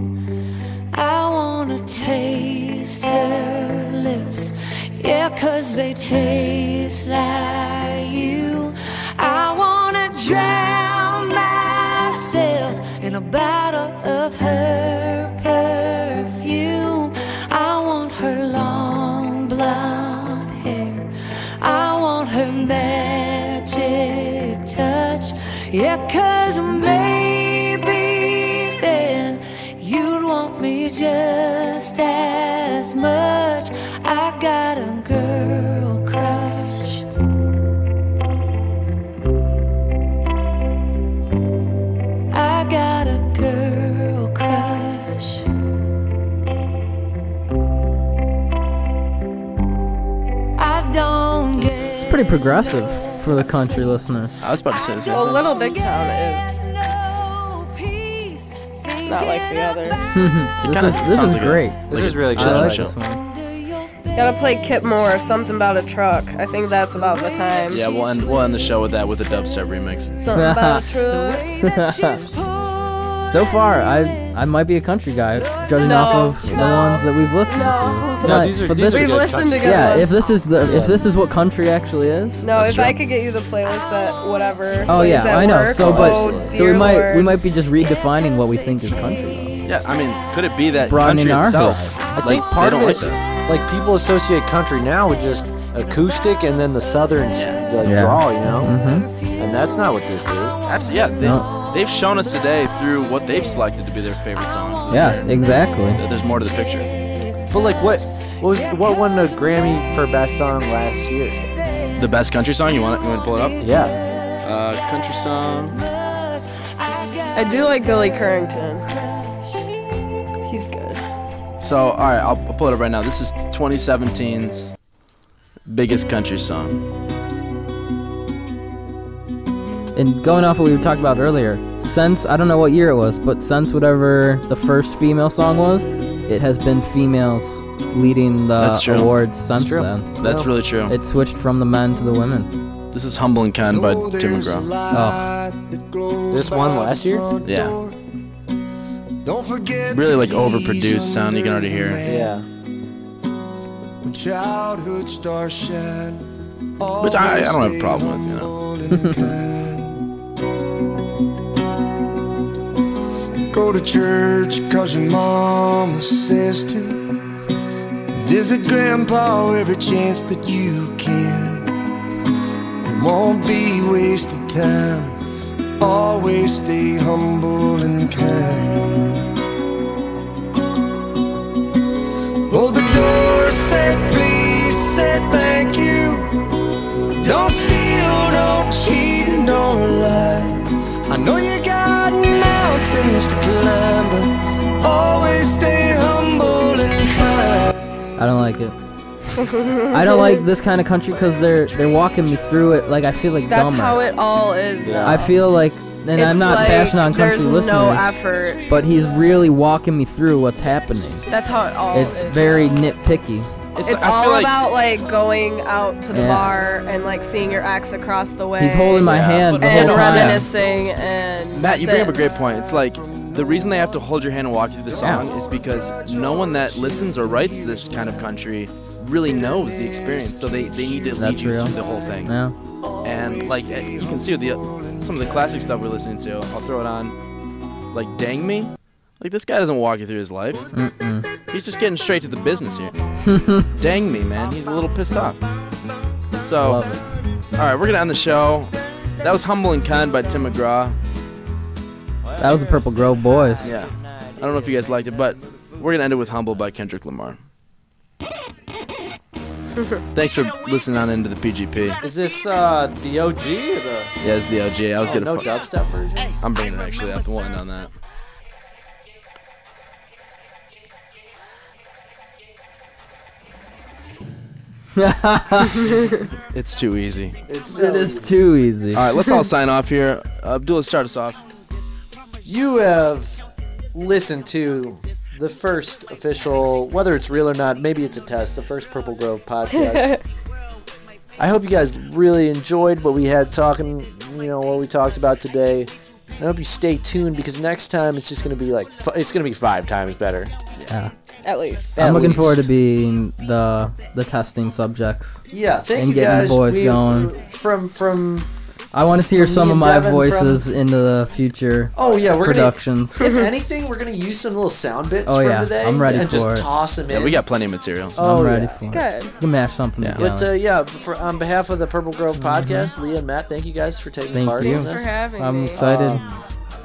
I wanna taste her lips, yeah, cause they taste like you. I wanna drown myself in a bottle of her perfume. I want her long blonde hair, I want her. Magic Yeah, 'cause maybe then you'd want me just as much. I got a girl crush. I got a girl crush. I don't get. It's pretty progressive for the country listener. I was about to say this. Well, Little Big Town is not like the others. this kinda is this sounds is like a- great. This is really I like chill. this one. Gotta play Kip Moore, something about a truck. I think that's about the time. Yeah, we'll end, we'll end the show with that with a dubstep remix. Something about a truck. so far, I I might be a country guy, judging No, off of the no, ones that we've listened to. no. No, But- these are- but these this- are We've good listened to country. good Yeah, ones. if this is the Yeah. if this is what country actually is. No, that's if true. I could get you the playlist that whatever. Oh is yeah, at I know. work, so, but oh, so we dear might we Lord. might be just redefining what we think is country. Yeah, I mean, could it be that Broadening country our itself? horizon. I think like, part they of don't it, like that. like people associate country now with just acoustic and then the southern s- like Yeah. drawl, you know. Mhm. And that's not what this is. Absolutely, yeah. They, No. They've shown us today through what they've selected to be their favorite songs. Yeah, They're- exactly. that There's more to the picture. But like, what, what was what won the Grammy for best song last year? The best country song. You want it? You want to pull it up? Yeah. Uh, country song. I do like Billy Currington. He's good. So, all right, I'll, I'll pull it up right now. This is 2017's biggest country song. And going off what we talked about earlier, since I don't know what year it was, but since whatever the first female song was, it has been females leading the That's true. awards That's since true. then. That's really true. It switched from the men to the women. This is Humble and Kind by Tim McGraw. Oh, This one last year? Yeah. Really like overproduced sound. You can already hear. it. Yeah. When childhood stars shine. Which I, I don't have a problem with. You know. Go to church cause your mama says to. Visit grandpa every chance that you can. It won't be wasted time. Always stay humble and kind. Oh, the door said please, said thank you. Don't steal, don't cheat, and don't lie. I know you got mountains to climb, but always stay humble and kind. I don't like it. I don't like this kind of country because they're they're walking me through it. Like I feel like That's dumber. how it all is. now. I feel like, and It's I'm not like bashing on country there's listeners, no effort. but he's really walking me through what's happening. That's how it all It's is. very nitpicky. It's, all about like going out to the Yeah. bar and like seeing your ex across the way. He's holding my hand the and whole time. reminiscing and Matt, you that's bring up a it. great point. It's like the reason they have to hold your hand and walk you through the song is because no one that listens or writes this kind of country really knows the experience, so they, they need to lead That's you real. through the whole thing. Yeah. And like eh, you can see with the some of the classic stuff we're listening to. I'll throw it on, like "Dang Me." Like this guy doesn't walk you through his life. Mm-mm. He's just getting straight to the business here. Dang me, man. He's a little pissed off. So, all Love it. right, we're gonna end the show. That was "Humble and Kind" by Tim McGraw. That was the Purple Grove Boys. Yeah. I don't know if you guys liked it, but we're going to end it with Humble by Kendrick Lamar. Thanks for listening on into the PGP. Is this uh the OG or the? Yeah, it's the LG. I was going to Oh, no dubstep version. I'm bringing it actually up. We'll end on that. it's too easy. um, It is too easy. All right, let's all sign off here. Abdullah, start us off. You have listened to the first official, whether it's real or not, maybe it's a test, the first Purple Grove podcast. I hope you guys really enjoyed what we had talking, you know, what we talked about today. I hope you stay tuned because next time it's just going to be like, fi- it's going to be five times better. Yeah. At least. I'm At looking forward to least. being the the testing subjects. Yeah, thank and you getting guys. the boys We've- going. From, from, I want to hear From some of me and my Devin from- voices into the future. Oh yeah, we're productions. Gonna, if anything, we're gonna use some little sound bits Oh, from yeah, today I'm ready and for just it. toss them Yeah, in. we got plenty of material. Oh, I'm ready yeah. for it. Good. We can mash something Yeah. together. But uh, yeah, for, on behalf of the Purple Grove podcast, Leah and Matt, thank you guys for taking Thank part you. in this. I'm excited.